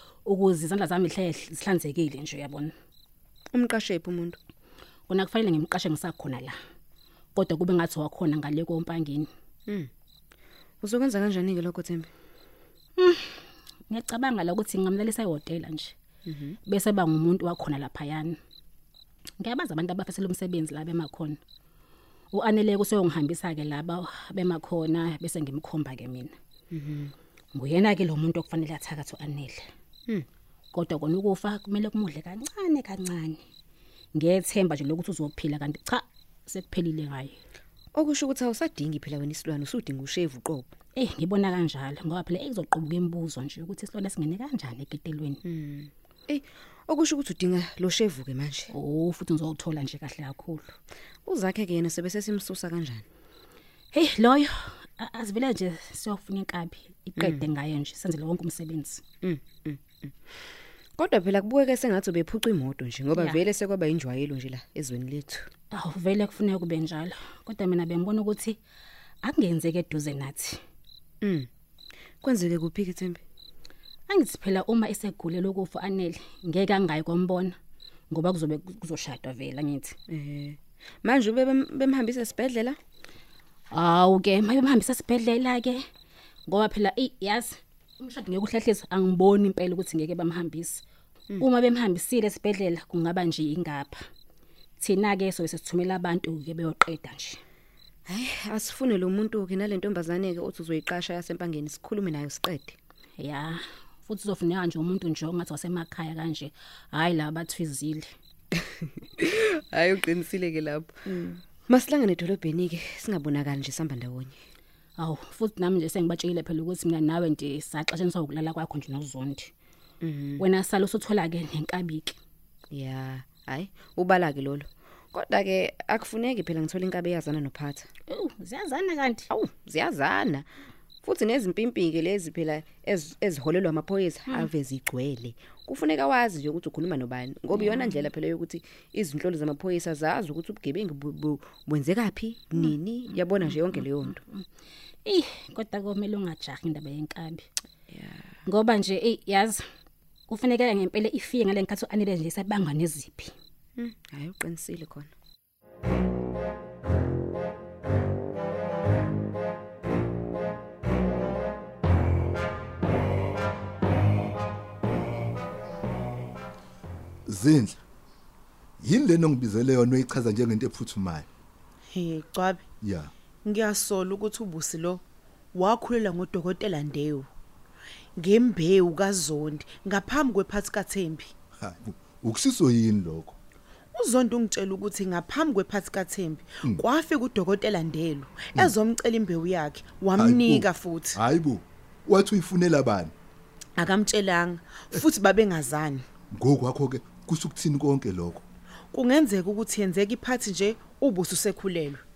ukuze izandla zami zihlale zihlanzekile nje uyabona Umqashephi umuntu? kona kufanele ngimqashe ngisakhona la kodwa kube ngathi wakhona ngale kompangeni Hmm. Uzokwenza kanjani ke lokho Thembi? Hmm, ngiyacabanga la ukuthi ngingamlalisa ehhotela nje Mhm. bese ba ngumuntu wakhona laphayana ngiyabaza abantu abafisela umsebenzi laba emakhona uaneleke useyongihambisa-ke laba bemakhona bese ngimkhomba-ke mina Mhm. nguyena-ke lo muntu okufanele athakathi u-anele Hmm. kodwa kona ukufa kumele kumudle kancane kancane ngethemba nje lokuthi uzophila kanti cha sekuphelile ngaye Okusho ukuthi awusadingi phela wena isilwane, usudinga ushevu uqobo. Eh ngibona kanjalo ngoba phela izoqhubuka imibuzo nje ukuthi isilwane singene kanjani eketelweni. Ey, Hmm. Eh, okusho ukuthi udinga lo shevu ke manje. Oh futhi ngizothola nje kahle kakhulu. Uzakhe ke yena sebese simsusa kanjani? Hey loyo a- asivele nje siyofuna inkabi iqede ngayo nje senze lo wonke umsebenzi. Kodwa phela kubukeke sengathi ubephuca imoto nje ngoba Ya. vele sekwaba injwayelo nje la ezweni lethu. Awu vele kufanele kube njalo. Kodwa mina bengibona ukuthi akungenzeki eduze nathi. Kwenzeke kuphi ke Thembi? Angithi phela uma esegule lokufa anele ngeke angayi kombona ngoba kuzobe kuzoshadwa vele ngithi. Eh. Manje ube bem- bemhambisa esibhedlela? Hawu ke maye bahambisa sibhedlela ke ngoba phela eyi, yazi umshado ngeke uhlehlisa angiboni impela ukuthi ngeke bamhambise. Uma bemhambisile sibhedlela kungaba nje ingapha. Thina ke sobe sesithumela abantu ke beyoqeda nje. Hayi, asifune lo muntu ke nalentombazane ke othi uzoyiqasha yasempangeni sikhulume nayo siqede. Ya, futhi uzofuneka nje umuntu nje ongathi wasemakhaya kanje. Hayi la bathwizile. Hayi uqinisile ke lapho. Masilangane edolobheni ke Mm. singabonakali nje sihamba ndawonye. Awu futhi nami nje sengibatshele phela ukuthi mina nawe nje saxasheniswa ukulala kwakho nje nozondi. Wena sala usuthola ke nenkabiki. Ya, hayi ubala ke lolo. Kodwa ke akufuneki phela ngithole inkabe yazana nophatha. Ewu, ziyazana kanti. Awu, ziyazana. Futhi nezimpimpike lezi phela ez- eziholelwa amaphoyisa ave zigcwele. Kufuneka wazi nje ukuthi ukhuluma nobani ngoba iyona ndlela phela yokuthi izinhlolo zamaphoyisa zazi ukuthi ubugebengu bu- bu- bwenzekaphi nini yabona nje yonke leyo nto. Eh kodwa komele ungajahi indaba yenkambi. Ngoba nje eh yazi kufanele ngempela ifike ngalenkathi uanele nje isabanga neziphi. Mm, hayi uqinisile khona. zindla yini leno ngibizele yona uyichaza njengento ephuthumayo Hey Cwabi, ya ngiyasola ukuthi ubusi lo wakhulela ngodokotela Ndewu. Ngembewu kaZondi ngaphambi kwephathi kaThembi. ha, u- ukusiso yini lokho uzondo ungitshela ukuthi ngaphambi kwephathi kaThembi kwafika udokotela Ndelo ezomcela imbewu yakhe wamnika futhi hayibo wathi uyifunela bani akamtshelanga futhi babengazani ngokwakho ke kusukuthini konke lokho kungenzeka ukuthi yenzeka iphathi nje ubuso sekhulelwe